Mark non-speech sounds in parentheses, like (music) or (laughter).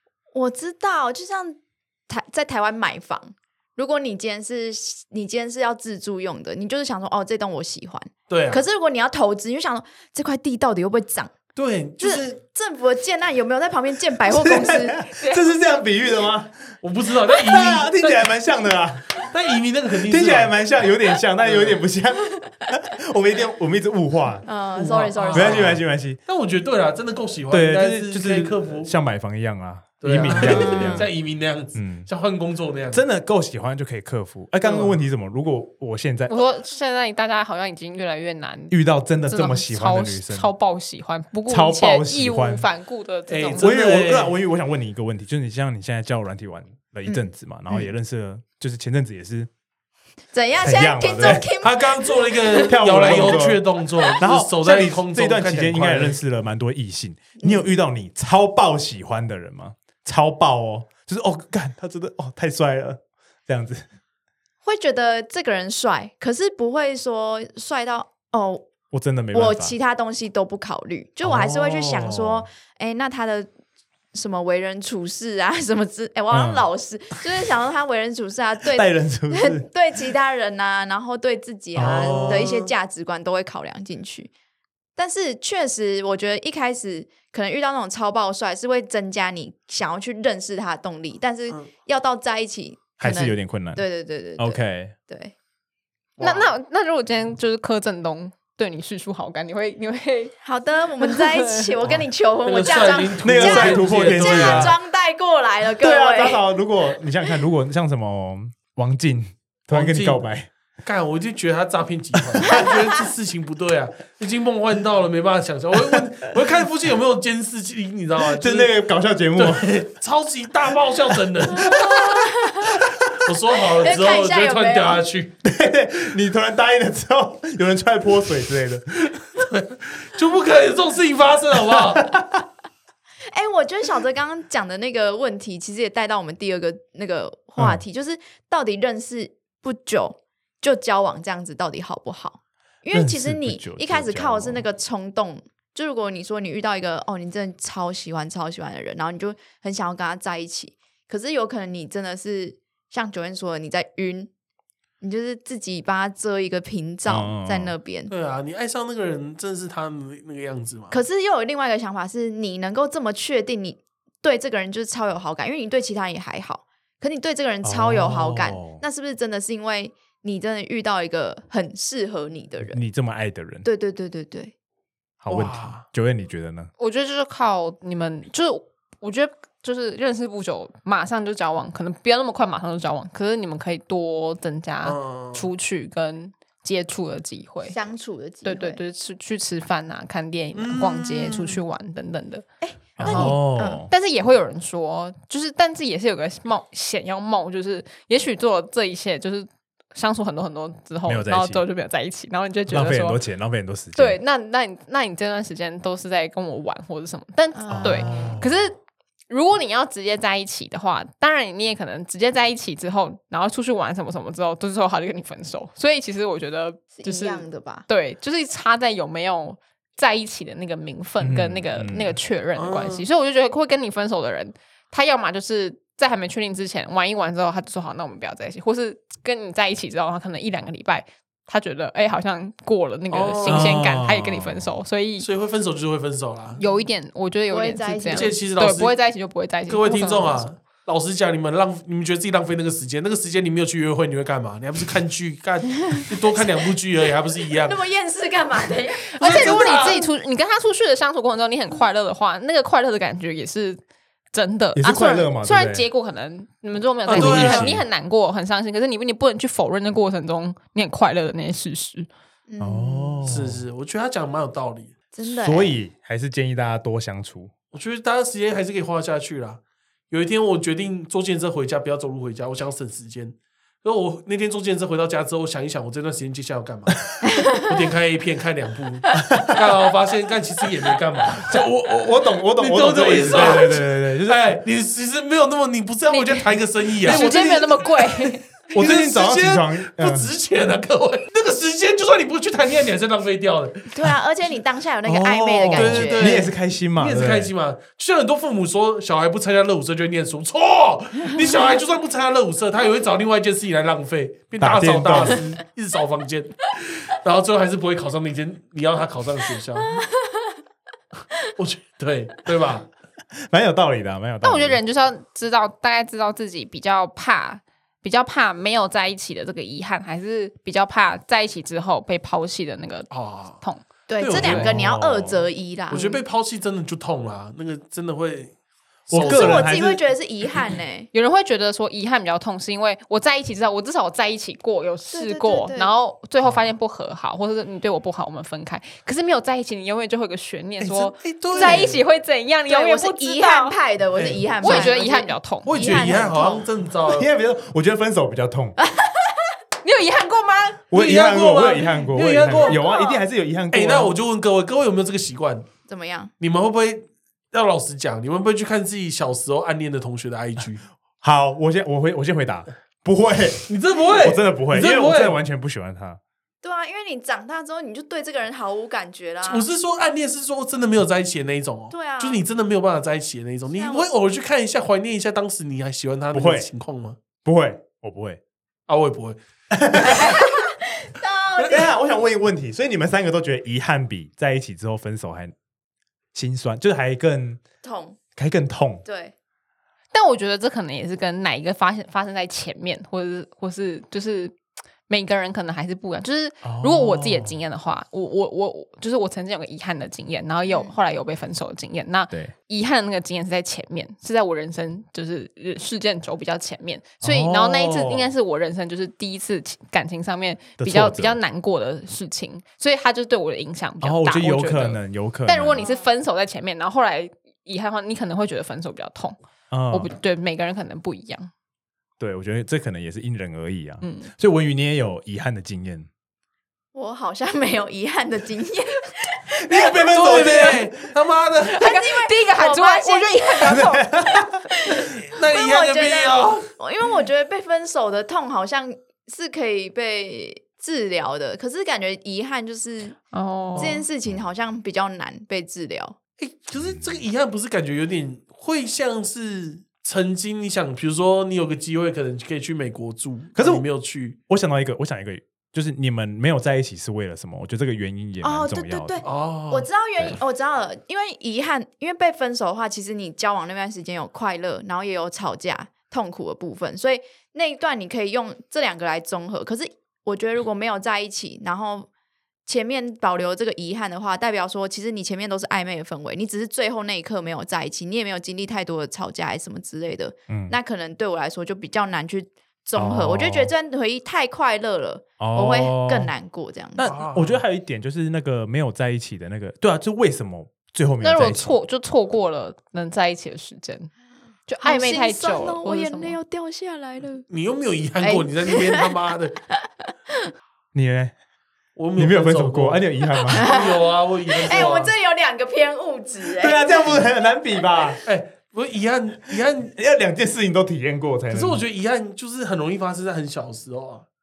我知道，就像台在台湾买房，如果你今天是你今天是要自住用的，你就是想说哦，这栋我喜欢。对啊，可是如果你要投资，你就想说这块地到底会不会涨？对，就是政府的建案有没有在旁边建百货公 (laughs) 司？这是这样比喻的吗？我不知 (laughs) 道，但移 (laughs) 对啊，民听起来蛮像的啦，但但移民那个肯定是听起来蛮像，有点像，但有点不像。我们一定，我们一直物化，嗯，sorry sorry，没关系，sorry 没关系，没关系。但我觉得对啦，真的够喜欢，应对，该就是就是可以克服是像买房一样啊，移对啊民一样一样。像移民那样子，嗯像换工作那样子。真的够喜欢就可以克服。哎，刚刚问题是什么？如果我现在我说现在大家好像已经越来越难遇到真的这这种么喜欢的超女生，超爆喜欢，不顾超一爆切、喜义无欢反顾的这哎种人。真我以的为欸我对啊我以为我想问你一个问题，就是你像你现在交友软体玩了一阵子嘛，然后也认识了，就是前阵子也是，怎样？怎现样在嘛听对众听他刚刚做了一个 (laughs) 跳舞的摇来摇动作去的动作，然就后是手在这里空中。这段期间应该也认识。识了蛮多异性。你有遇到你超爆喜欢的人吗？超爆哦，就是哦，干他真的哦太帅了，这样子。会觉得这个人帅，可是不会说帅到哦，我真的没办法。我其他东西都不考虑，就我还是会去想说哦，哎、那他的什么为人处事啊，什么之，哎、我好像嗯老师，就是想说他为人处事啊， (laughs) 对待人处 (laughs) 事，对其他人呐、然后对自己啊、哦的一些价值观都会考量进去。但是确实，我觉得一开始可能遇到那种超暴帅是会增加你想要去认识他的动力，但是要到在一起可嗯还能是有点困难。对对对对对 OK，对，那那那如果今天就是柯震东对你叙出好感，你会你会好的，我们在一起，我跟你求婚，那我个这样帅装已经 (laughs) 那个这样帅突破天这际样啊！装带过来了，各对啊，早位。早，如果你想想看，如果像什么王静突然跟你告白， (laughs) 干，我就觉得他诈骗集团， (laughs) 我觉得这事情不对啊，已经梦幻到了，没办法想象。我会问，我会看附近有没有监视器，你知道 (laughs) 吗？就是是那个搞笑节目，对，超级大爆笑整 (laughs) 人。我说好了之后，看一我就下会有没有突然掉下去，你突然答应了之后，有人出来泼水之类的，就不可以有这种事情发生，好不好？哎、我觉得小哲刚刚讲的那个问题，其实也带到我们第二个那个嗯话题，就是到底认识不久就交往这样子到底好不好？因为其实认你识不久一开始就交靠往的是那个冲动。就如果你说你遇到一个哦，你真的超喜欢超喜欢的人，然后你就很想要跟他在一起，可是有可能你真的是像九燕说的，你在晕，你就是自己帮他遮一个屏嗯嗯障嗯在那边。对啊，你爱上那个人，真的是他们那个样子吗？可是又有另外一个想法是，你能够这么确定你对这个人就是超有好感，因为你对其他人也还好，可你对这个人超有好感，哦那是不是真的是因为你真的遇到一个很适合你的人？你这么爱的人，对对对对对，好问题哇。九月你觉得呢？ (laughs) 我觉得就是靠你们，就是我觉得就是认识不久，马上就交往，可能不要那么快马上就交往，可是你们可以多增啊加嗯出去跟接触的机会。相处的机对对。对，吃去吃饭啊，看电影、嗯啊、逛街、出去玩等等的，那你嗯哦，但是也会有人说，就是但是也是有个冒险要冒，就是也许做了这一切，就是相处很多很多之后，没有在一起然后之后就没有在一起，然后你就觉浪得费很说多，钱，浪费很多时间。对，那那你那你这段时间都是在跟我玩或者什么，但、哦对，可是如果你要直接在一起的话，当然你也可能直接在一起之后，然后出去玩什么什么之后，最后他就跟你分手。所以其实我觉得就是是一样的吧？对，就是差在有没有在一起的那个名分跟那个、嗯嗯那个确认的关系。嗯所以我就觉得会跟你分手的人，他要么就是在还没确定之前玩一玩之后，他就说好，那我们不要在一起，或是跟你在一起之后，他可能一两个礼拜。他觉得哎、好像过了那个新鲜感，哦他也跟你分手，所以所以会分手就是会分手啦。有一点，我觉得有一不会点在一是起这样。而且其实老对，师不会在一起就不会在一起。各位听众不可能分手啊，老实讲，你们浪，你们觉得自己浪费那个时间，那个时间你没有去约会，你会干嘛？你还不是看剧， (laughs) 看你多看两部剧而已，还不是一 (laughs) 样那？么厌世干嘛的呀？而且如果你真的啊自己出，你跟他出去的相处过程中，你很快乐的话，那个快乐的感觉也是真的，也是啊虽然快乐嘛虽对然不对结果可能你们最后没有在啊一起，对你啊很你很难过、很伤心，可是你你不能去否认那过程中你很快乐的那些事实。嗯，哦，是，是，我觉得他讲得蛮有道理的。真的欸、所以还是建议大家多相处。我觉得大家时间还是可以花下去啦。有一天我决定坐健身回家，不要走路回家，我想要省时间。然后我那天坐健身回到家之后，我想一想，我这段时间接下来要干嘛？ (laughs) 我点开 A 片看两部，看到发现干其实也没干 (laughs) 嘛。这我我我懂，我懂，你我懂懂这我个意意思。思吗对对对对，就是哎，你其实没有那么，你不是要我就谈一个生意啊？时间没有那么贵， (laughs) 我最近早上起床，不嗯值钱啊，各位， (laughs) 那个时间就算你不去谈恋爱，你还是浪费掉了。对啊，而且你当下有那个暧昧的感哦觉，对对对你也是开心嘛，你也是对不对开心嘛？就像很多父母说，小孩不参加乐舞社就会念书，错！你小孩就算不参加乐舞社，他也会找另外一件事情来浪费，变大扫大师，一直扫房间， (laughs) 然后最后还是不会考上那间你要他考上的学 (laughs) 校。我觉得对对 (laughs) 吧？蛮有道理的啊，蛮有道理的。但我觉得人就是要知道，大概知道自己比较怕。比较怕没有在一起的这个遗憾，还是比较怕在一起之后被抛弃的那个啊，痛。对对这我觉得两个你要二择一啦。嗯我觉得被抛弃真的就痛啦，那个真的会。我手个是人我还自己是会觉得是遗憾欸呢、有人会觉得说遗憾比较痛，是因为我在一起之后，我至少我在一起过，有试对过，对对对然后最后发嗯现不和好，或者是你对我不好，我们分开。可是没有在一起，你永远就会有个悬念说哎真哎对在一起会怎样，你永对，我远是不遗知憾道。派的，我是遗憾派。我也觉得遗憾比较痛。我也觉得遗憾好像正遭。因为比较，我觉得分手比较痛。你有遗憾过吗？我有遗憾过，你有遗憾过吗我有遗憾过，你有遗憾过我有遗憾过，有啊，一定还是有遗憾过啊。哎，那我就问各位，各位有没有这个习惯？怎么样？你们会不会要老实讲？你们会不会去看自己小时候暗恋的同学 (laughs) 的 IG？好，我先我回我先回答，不会，你真的不会？我真的不会，你因真的为不我会真的完全不喜欢他。对啊，因为你长大之后，你就对这个人毫无感觉啦。我是说，暗恋是说真的没有在一起的那一种哦，对啊就是你真的没有办法在一起的那一种，你像会偶尔去看一下，怀念一下当时你还喜欢他的不会情况吗？不会，我不会。啊，我也不会， (laughs) 等一下，我想问一个问题，所以你们三个都觉得遗憾比在一起之后分手还心酸，就是还更痛，还更痛。对，但我觉得这可能也是跟哪一个发现发生在前面，或者是或是就是每个人可能还是不一样。就是如果我自己的经验的话，我我我就是我曾经有个遗憾的经验，然后有嗯后来有被分手的经验。那对，遗憾的那个经验是在前面，是在我人生就是呃事件轴比较前面，所以然后那一次哦应该是我人生就是第一次情感情上面的比较挫折比较难过的事情，所以他就对我的影响比较然大。后我觉得有我可，能，有可能。但如果你是分手在前面，然后后来遗憾的话，你可能会觉得分手比较痛。嗯我不对，每个人可能不一样。对，我觉得这可能也是因人而异啊。嗯，所以文宇，你也有遗憾的经验，我好像没有遗憾的经 (laughs) 验。你有被分哎对呗，他妈的，他刚第一个喊出来，我发现我觉得遗憾比较痛。那因你为我看觉个屁得哦！，我因为我觉得被分手的痛好像是可以被治疗的，可是感觉遗憾就是哦这件事情好像比较难被治疗。哎，可是这个遗憾不是感觉有点会像是曾经你想，比如说你有个机会，可能可以去美国住，可是你我没有去我想到一个，我想一个，就是你们没有在一起是为了什么？我觉得这个原因也蛮哦，重对对要的。对，哦。我知道原因，我知道了，因为遗憾，因为被分手的话，其实你交往那段时间有快乐，然后也有吵架、痛苦的部分，所以那一段你可以用这两个来综合。可是我觉得如果没有在一起，然后前面保留这个遗憾的话，代表说其实你前面都是暧昧的氛围，你只是最后那一刻没有在一起，你也没有经历太多的吵架还是什么之类的，嗯，那可能对我来说就比较难去综合。哦我就觉得这段回忆太快乐了，哦我会更。难过这样子。那我觉得还有一点就是那个没有在一起的那个，对啊，就为什么最后没那有如在果一起？嗯错就错过了能在一起的时间，就暧昧太久好心酸了，哦或我者眼什么泪要掉下来了。你又没有遗憾过，哎你在那边他妈的，你呢？我你没有分手手 (laughs) 过？哎、哎你，有遗憾吗？有啊，我有遗憾过啊。哎、我这里有两个偏物质哎、对啊，这样不是很难比吧？哎，我遗憾遗憾，要两件事情都体验过才能。可是我觉得遗憾就是很容易发生在很小的时候啊。